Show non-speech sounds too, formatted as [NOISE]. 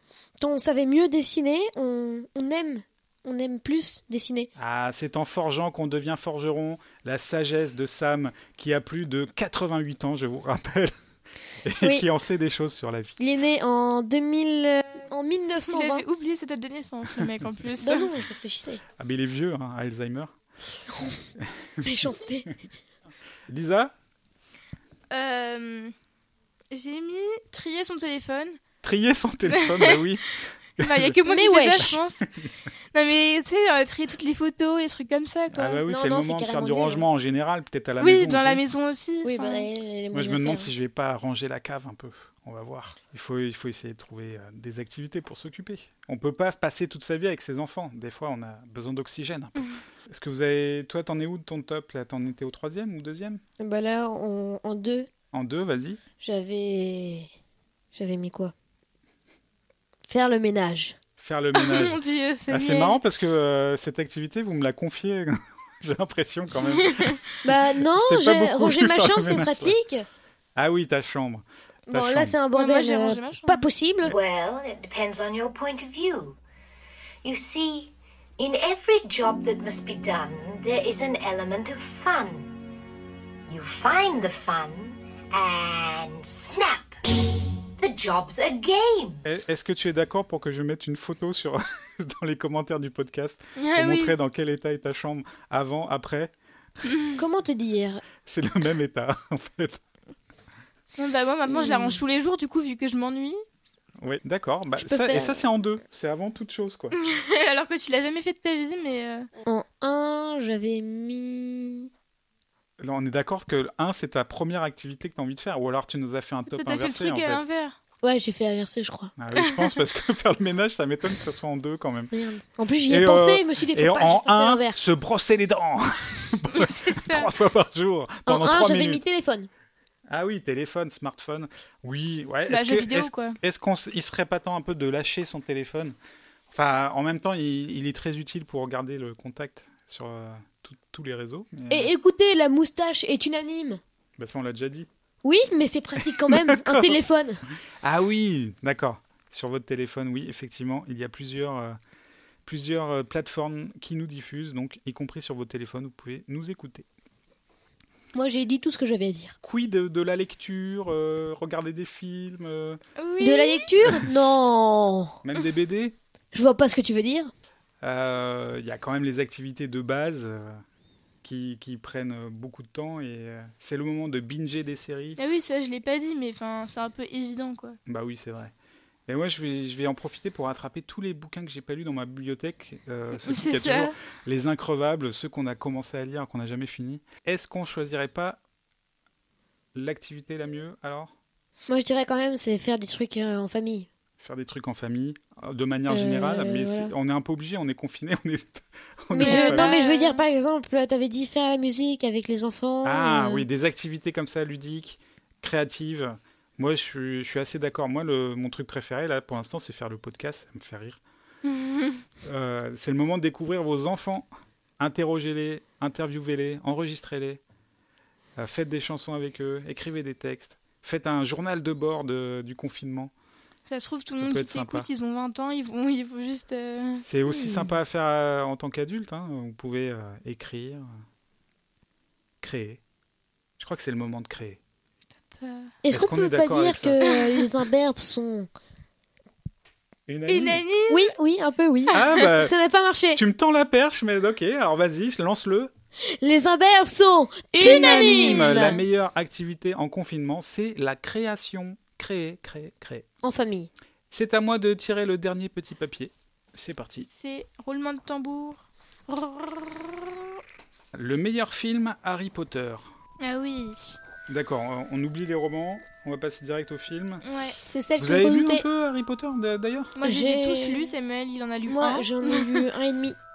quand on savait mieux dessiner, on, on aime. On aime plus dessiner. Ah, c'est en forgeant qu'on devient forgeron. La sagesse de Sam, qui a plus de 88 ans, je vous rappelle, [LAUGHS] et Oui. qui en sait des choses sur la vie. Il est né en 2000, euh, en Vous 1920. l'avez oublié cette date de naissance, le [LAUGHS] mec, en plus. Bah Non, non, je réfléchissais. [LAUGHS] Ah, mais il est vieux, hein, Alzheimer. Méchanceté. Lisa, Euh, j'ai mis trier son téléphone. trier son téléphone, bah [LAUGHS] oui. Il n'y a que moi Mais qui fais ça, wesh. je pense. Non, mais tu sais, euh, trier toutes les photos et des trucs comme ça, quoi. Ah, bah oui, Non, c'est le non, c'est moment de faire carrément du nul, rangement en général, peut-être à la oui, maison. dans aussi. la maison aussi. Oui, bah, [LAUGHS] enfin. elle, elle est Moi, je me moyenne demande faire. si je vais pas ranger la cave un peu. On va voir. Il faut, il faut essayer de trouver euh, des activités pour s'occuper. On peut pas passer toute sa vie avec ses enfants. Des fois, on a besoin d'oxygène. un peu. Mhm. Est-ce que vous avez. Toi, t'en es où de ton top Là, t'en étais au troisième ou deuxième Bah là, en- en deux, En deux, vas-y. j'avais. J'avais mis quoi Faire le ménage. Faire le Oh ménage. [LAUGHS] mon dieu, c'est Ah, c'est marrant parce que euh, cette activité, vous me la confiez. [LAUGHS] J'ai l'impression quand même. Bah non, [LAUGHS] C'était pas j'ai- beaucoup ranger plus ma faire le chambre, c'est ménage, ouais. pratique. Ah oui, ta chambre. Ta Bon, chambre. là, c'est un Ouais, bordel moi, j'ai euh, rangé ma chambre. pas [LAUGHS] possible. Well, it depends on your point of view. You see, in every job that must be done, there is an element of fun. You find the fun and snap! The job's a game! Est- Est-ce que tu es d'accord pour que je mette une photo sur... [LAUGHS] dans les commentaires du podcast pour Ah oui. montrer dans quel état est ta chambre avant, après Comment te dire C'est le même état, [LAUGHS] en fait. Non, bah, moi, maintenant, je la Mmh. range tous les jours, du coup, vu que je m'ennuie. [LAUGHS] Oui, d'accord. Bah, Je peux ça- Et faire- ça, c'est en deux. C'est avant toute chose, quoi. Alors que tu l'as jamais fait de ta vie, mais. euh, En 1, j'avais mis. Là, on est d'accord que 1, c'est ta première activité que tu as envie de faire. Ou alors, tu nous as fait un top Toi, t'as fait le hein. inversé, truc en euh, à fait. [LAUGHS] l'inverse. Ouais, j'ai fait inverser, je crois. Ah oui, je pense, parce que [LAUGHS] faire le ménage, ça m'étonne que ça soit en deux, quand même. Merde. En plus, j'y Et, ai euh, pensé, je me suis dit, faut Et pas que je en fasse à 1, l'envers. se brosser [LAUGHS] les dents [LAUGHS] c'est ça. trois fois par jour En pendant 1, trois j'avais mis minutes. téléphone. Ah oui, téléphone, smartphone. Oui, ouais. Bah, est-ce jeux que- vidéo, est-ce- quoi. Est-ce qu'on s- il serait pas temps un peu de lâcher son téléphone Enfin, en même temps, il, il est très utile pour garder le contact sur euh, tout- tous les réseaux. mais, euh, Et écoutez, la moustache est unanime. bah, ça, on l'a déjà dit. Oui, mais c'est pratique quand même, un D'accord. téléphone. Ah oui, d'accord. Sur votre téléphone, oui, effectivement, il y a plusieurs, euh, plusieurs euh, plateformes qui nous diffusent, donc y compris sur vos téléphones, vous pouvez nous écouter. Moi, j'ai dit tout ce que j'avais à dire. Quid de, de la lecture, euh, regarder des films, euh, Oui. De la lecture Non. même des BD Je vois pas ce que tu veux dire. Euh, Il y a quand même les activités de base euh, qui, qui prennent euh, beaucoup de temps et euh, c'est le moment de binger des séries. Ah oui, ça, je l'ai pas dit, mais enfin, c'est un peu évident, quoi. Bah oui, c'est vrai. Et moi, je vais, je vais en profiter pour rattraper tous les bouquins que j'ai pas lus dans ma bibliothèque. euh, ceux qu'il y [LAUGHS] C'est a ça. toujours les increvables, ceux qu'on a commencé à lire, qu'on n'a jamais fini. Est-ce qu'on choisirait pas l'activité la mieux alors Moi, je dirais quand même, c'est faire des trucs euh, en famille. Faire des trucs en famille, euh, de manière Euh, générale, mais c'est- voilà. on est un peu obligé, on est confiné, [LAUGHS] on est. on Mais est Ouais, je- en non, famille. mais je veux dire, par exemple, euh, t'avais dit faire la musique avec les enfants. Ah euh, oui, des activités comme ça, ludiques, créatives. Moi, je suis, je suis assez d'accord. Moi, le, mon truc préféré, là, pour l'instant, c'est faire le podcast. Ça me fait rire. Euh, c'est le moment de découvrir vos enfants. Interrogez-les, interviewez-les, enregistrez-les. Euh, faites des chansons avec eux, écrivez des textes. Faites un journal de bord de- du confinement. Ça se trouve, tout le Ça monde peut qui être sympa. t'écoute, ils ont 20 ans, ils vont, ils vont juste. euh, C'est aussi Hmm. sympa à faire euh, en tant qu'adulte. hein. Vous pouvez euh, écrire, euh, créer. Je crois que c'est le moment de créer. Bah pas- Est-ce Est-ce qu'on qu'on peut est pas d'accord dire avec ça que les imberbes [LAUGHS] sont. Une Une année Oui, oui, un peu, oui. Ah [LAUGHS] bah, Ça n'a pas marché. Tu me tends la perche, mais ok, alors vas-y, je lance-le. Les imberbes sont Unanime unanimes La meilleure activité en confinement, c'est la création. Créer, créer, créer. en famille. C'est à moi de tirer le dernier petit papier. C'est parti. C'est roulement de tambour. Le meilleur film Harry Potter. Ah oui. D'accord, on- on oublie les romans, on va passer direct au film. Ouais. C'est celle Vous que je avez lu un redoutais. peu Harry Potter d- d'ailleurs Moi, je les ai J'ai- tous lus, Samuel, il en a lu un. Ah. Moi, j'en ai lu un et demi.